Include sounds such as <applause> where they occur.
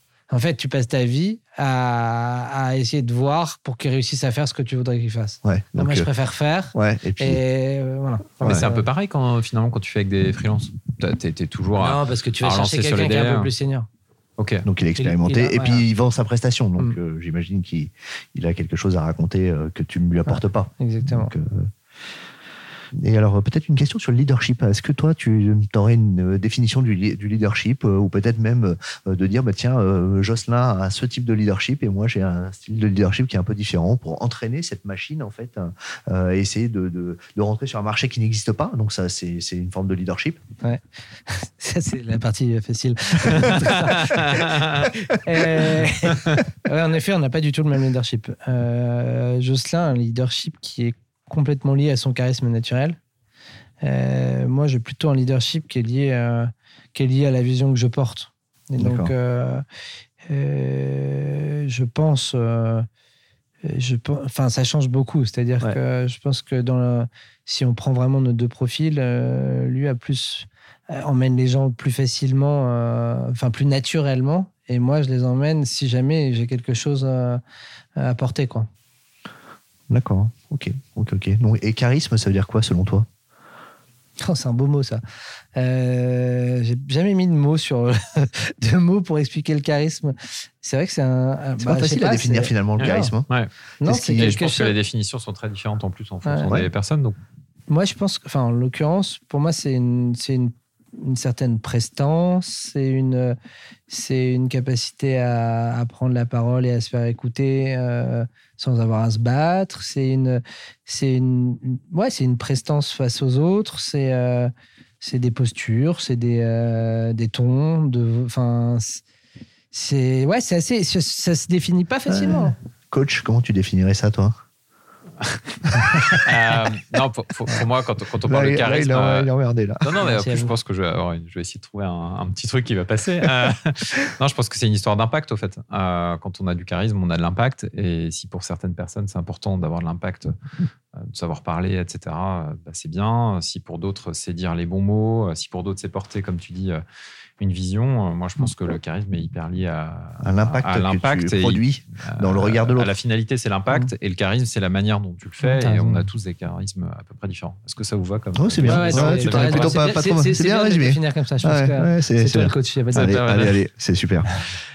En fait, tu passes ta vie à, à essayer de voir pour qu'ils réussissent à faire ce que tu voudrais qu'ils fassent. Ouais. Donc, moi, je euh, préfère faire. ouais. Et puis. Et euh, voilà. Mais Ouais. c'est un peu pareil quand finalement quand tu fais avec des freelances. T'es t'es toujours. à- Non, parce que tu vas chercher quelqu'un qui est un peu plus senior. Donc il est expérimenté il a- et puis voilà. il vend sa prestation. Donc Mm. euh, j'imagine qu'il il a quelque chose à raconter euh, que tu ne lui apportes pas. Exactement. Donc, euh, Et alors, peut-être une question sur le leadership. Est-ce que toi, tu aurais une définition du, leadership ou peut-être même de dire, bah, tiens, Jocelyn a ce type de leadership et moi, j'ai un style de leadership qui est un peu différent pour entraîner cette machine, en fait, et essayer de, de, rentrer sur un marché qui n'existe pas. Donc, ça, c'est une forme de leadership. Ouais. <laughs> Ça, c'est la partie facile. <laughs> en effet, on n'a pas du tout le même leadership. Euh, Jocelyn a un leadership qui est complètement lié à son charisme naturel. Euh, moi, j'ai plutôt un leadership qui est lié à, qui est lié à la vision que je porte. Et donc, euh, je pense, je, enfin, ça change beaucoup. C'est-à-dire que je pense que dans si on prend vraiment nos deux profils, lui a plus emmène les gens plus facilement, enfin plus naturellement, et moi je les emmène si jamais j'ai quelque chose à, apporter, quoi. D'accord, ok, ok, ok. et charisme, ça veut dire quoi selon toi? Oh, C'est un beau mot ça. Euh, j'ai jamais mis de mots sur <laughs> de mots pour expliquer le charisme. C'est vrai que c'est un. C'est pas bah, facile à définir finalement le charisme. Hein. Ouais. Non, c'est je pense que les définitions sont très différentes en plus en fonction des personnes. Donc. Moi, je pense, enfin, en l'occurrence, pour moi, c'est une, c'est une une certaine prestance, c'est une, c'est une capacité à, prendre la parole et à se faire écouter euh, sans avoir à se battre. C'est une, c'est une, ouais, c'est une prestance face aux autres. C'est, euh, c'est des postures, c'est des, euh, des tons. De, enfin, c'est, ouais, c'est assez, ça, ça, se définit pas facilement. Coach, comment tu définirais ça, toi? <laughs> euh, non, pour, moi, quand, quand on parle de charisme. il, est emmerdé, là. Non, non, mais après, je pense que je vais, je vais essayer de trouver un, petit truc qui va passer. Euh, <laughs> non, je pense que c'est une histoire d'impact, au fait. Euh, quand on a du charisme, on a de l'impact. Et si pour certaines personnes, c'est important d'avoir de l'impact, de savoir parler, etc., bah, c'est bien. Si pour d'autres, c'est dire les bons mots. Si pour d'autres, c'est porter, comme tu dis, une vision. Euh, moi, je pense que le charisme est hyper lié à, l'impact que tu produis dans le regard de l'autre. La finalité, c'est l'impact, mmh. et le charisme, c'est la manière dont tu le fais. Et on a tous des charismes à peu près différents. Est-ce que ça vous va comme oh, c'est bien. c'est bien résumé. Définir comme ça. Je pense que c'est toi le coach. Allez, allez, c'est super. <laughs>